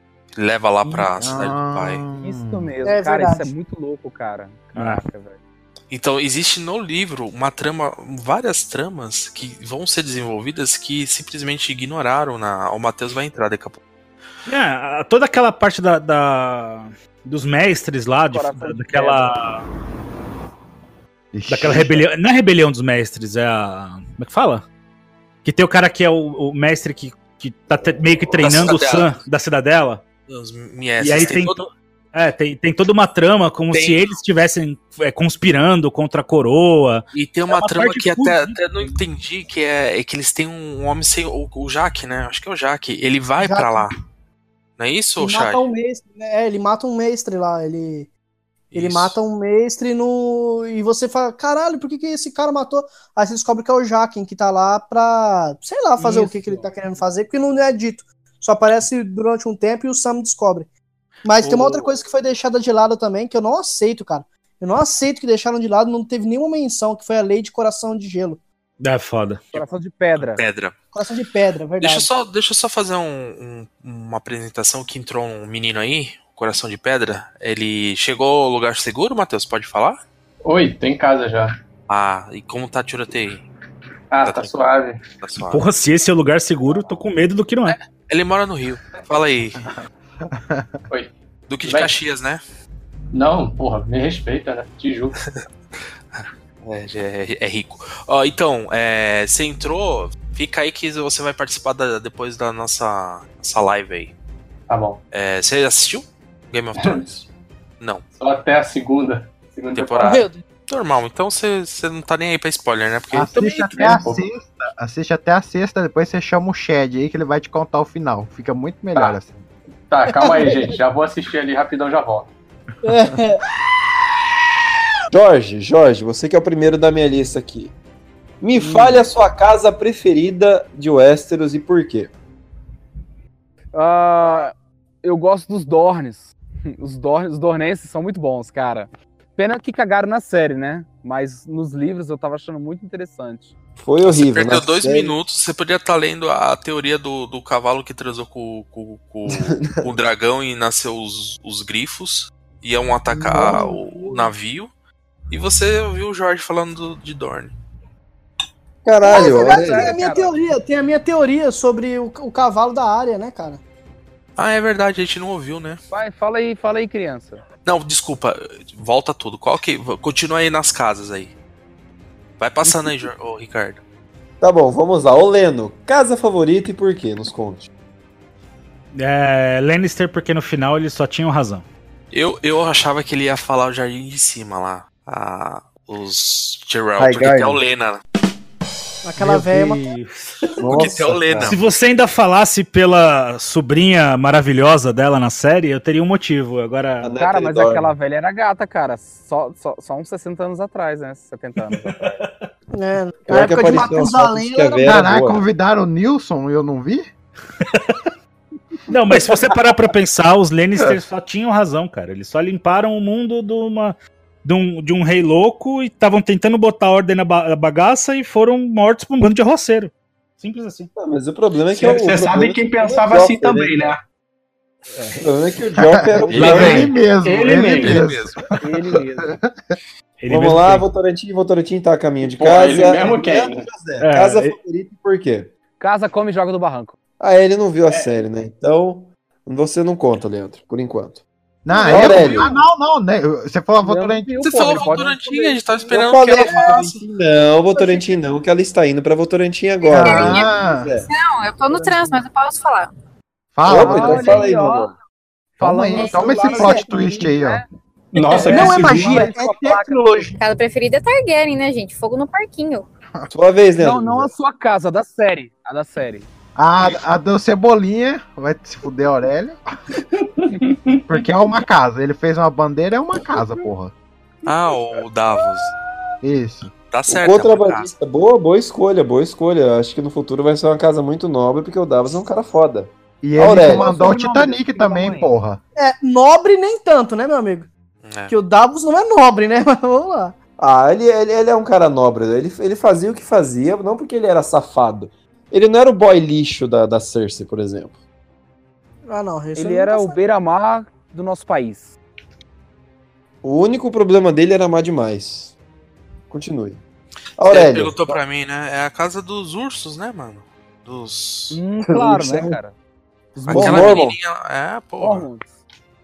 Leva lá pra Hum, cidade do ah. pai. Isso mesmo, É cara, verdade. isso é muito louco, cara. É. Caraca, velho. Então, existe no livro uma trama, várias tramas que vão ser desenvolvidas que simplesmente ignoraram na. O Matheus vai entrar daqui a pouco. É, a- toda aquela parte da, da- dos mestres lá, de- da- daquela. Daquela rebelião. Não é rebelião dos mestres, é a. Como é que fala? Que tem o cara que é o, o mestre que, que tá te- meio que treinando o Cidadela. Sam da cidadela. Os Mieses, E aí tem tem, todo- é, tem, tem toda uma trama como Tem. se eles estivessem é, conspirando contra a coroa. E tem uma, É uma trama parte que até, até não entendi, que é, é que eles têm um homem sem. O, o Jaque, né? Acho que é o Jaque. Ele vai Jaque. pra lá. Não é isso, Ele mata Chad? um mestre, né? É, ele mata um mestre lá, ele. Ele mata um mestre no. E você fala, caralho, por que, que esse cara matou? Aí você descobre que é o Jaquen que tá lá pra. Sei lá, fazer o que, que ele tá querendo fazer, porque não é dito. Só aparece durante um tempo e o Sam descobre. Mas tem uma O- outra coisa que foi deixada de lado também, que eu não aceito, cara. Eu não aceito que deixaram de lado, não teve nenhuma menção, que foi a lei de coração de gelo. É foda. Coração de pedra. Pedra. Coração de pedra, verdade. Deixa eu só, deixa eu só fazer um- um- uma apresentação que entrou um menino aí, coração de pedra. Ele chegou ao lugar seguro, Matheus? Pode falar? Oi, tô em casa já. Ah, e como tá a tiroteio? aí? Ah, tá, suave. Tá suave. Porra, se esse é o lugar seguro, tô com medo do que não é. Ele mora no Rio. Fala aí. Oi. Duque de Vai. Caxias, né? Não, porra, me respeita, né? Tijuca. É, é- é rico. Ó, então, é, você entrou, fica aí que você vai participar da- depois da nossa, nossa live aí. Tá bom. É, você assistiu Game of Thrones? Não. Só até a segunda. Segunda Temporada. temporada. Normal, então você você não tá nem aí pra spoiler, né? Porque também Assiste até a sexta. Assiste até a sexta, depois você chama o Shed aí que ele vai te contar o final. Fica muito melhor assim. Tá, calma aí, gente. Já vou assistir ali rapidão, já volto. Jorge, Jorge, você que é o primeiro da minha lista aqui. Me Hum. fale a sua casa preferida de Westeros e por quê? Ah, eu gosto dos Dornes. Os, Dornes. os Dornenses são muito bons, cara. Pena que cagaram na série, né? Mas nos livros eu tava achando muito interessante. Foi Você horrível. perdeu né? dois Sério. minutos, você podia estar lendo a teoria do, do cavalo que transou com, com- com- com o dragão e nasceu os, os grifos, iam atacar o, o navio, e você ouviu o Jorge falando do- de Dorne. Caralho, Mas, É, olha aliás, tem aí, É a minha cara. teoria, tem a minha teoria sobre o, o cavalo da área, né, cara? Ah, é verdade, a gente não ouviu, né? Vai, fala aí, fala aí, criança. Não, desculpa, volta tudo. Qual que. Continua aí nas casas aí. Vai passando aí, Jor- ô, Ricardo. Tá bom, vamos lá. Ô Leno, casa favorita e por quê? Nos conte. É, Lannister, porque no final eles só tinham razão. Eu, eu achava que ele ia falar o jardim de cima lá. Ah, os Geralt, High porque Garden. tem o Lena. né? Aquela é Meu velha. Porque tem o Lena. Se você ainda falasse pela sobrinha maravilhosa dela na série, eu teria um motivo. Agora. é Cara, mas aquela velha era gata, cara. Só, só, só uns 60 anos atrás, né? 70 anos atrás. É, na que época de apareceu as Matusalém, fotos que a ela Vera era- Caraca, boa. convidaram o Nilson e eu não vi? Não, mas se você parar pra pensar, os Lannisters só tinham razão, cara. Eles só limparam o mundo de, uma, de, um, de um rei louco e estavam tentando botar ordem na ba- na bagaça e foram mortos por um bando de arroceiro. Simples assim. mas o problema é que Você- o- o você sabe problema é quem que o pensava Joffrey, assim também, né? O problema é que o Joffrey era o Ele pior. mesmo, ele mesmo. Ele mesmo. Ele Vamos mesmo lá, quem? Votorantim, Votorantim tá a caminho de Porra, casa. ele mesmo quem? Leandro José, É, casa ele- favorita e por quê? Casa come e joga do barranco. Ah, ele não É. viu a série, né? Então, você não conta, Leandro, por enquanto. Não, Aurélio. eu, ah, não, não, né? Você falou a Votorantim. Você falou Votorantim, a gente tava Eu esperando que falei ela falasse. Votorantim não, Votorantim não, que ela está indo pra Votorantim agora. Ah. Leandro José. Não, eu tô no trânsito, mas eu posso falar. Fala, Fala, então olha fala aí, aí, meu ó. amor. Toma, Fala aí, aí, toma esse celular, plot né? twist aí, ó. Nossa, não é esse magia, celular- é tecnologia. Casa preferida é Targaryen, né, gente? Fogo no parquinho. Sua vez, né, Leandro. Não, não a sua casa, a da série. A da série. A, a do Cebolinha vai se fuder Aurélio. Porque é uma casa. Ele fez uma bandeira, é uma casa, porra. Ah, o Davos. Isso. Tá o certo. é uma casa. contrabandista, boa, boa escolha, boa escolha. Acho que no futuro vai ser uma casa muito nobre, porque o Davos é um cara foda. E ele comandou o Titanic também, porra. É, nobre nem tanto, né, meu amigo? Que o Davos não é nobre, né? Mas vamos lá. Ah, ele, ele, ele é um cara nobre. Ele, ele fazia o que fazia, não porque ele era safado. Ele não era o boy lixo da, da Cersei, por exemplo. Ah, não, isso Ele eu era não o beira-mar do nosso país. O único problema dele era amar demais. Continue. Ele Aurélio. perguntou pra mim, né? É a casa dos ursos, né, mano? Dos. claro, né, cara? Aquela Mormons. menininha. É, porra. Não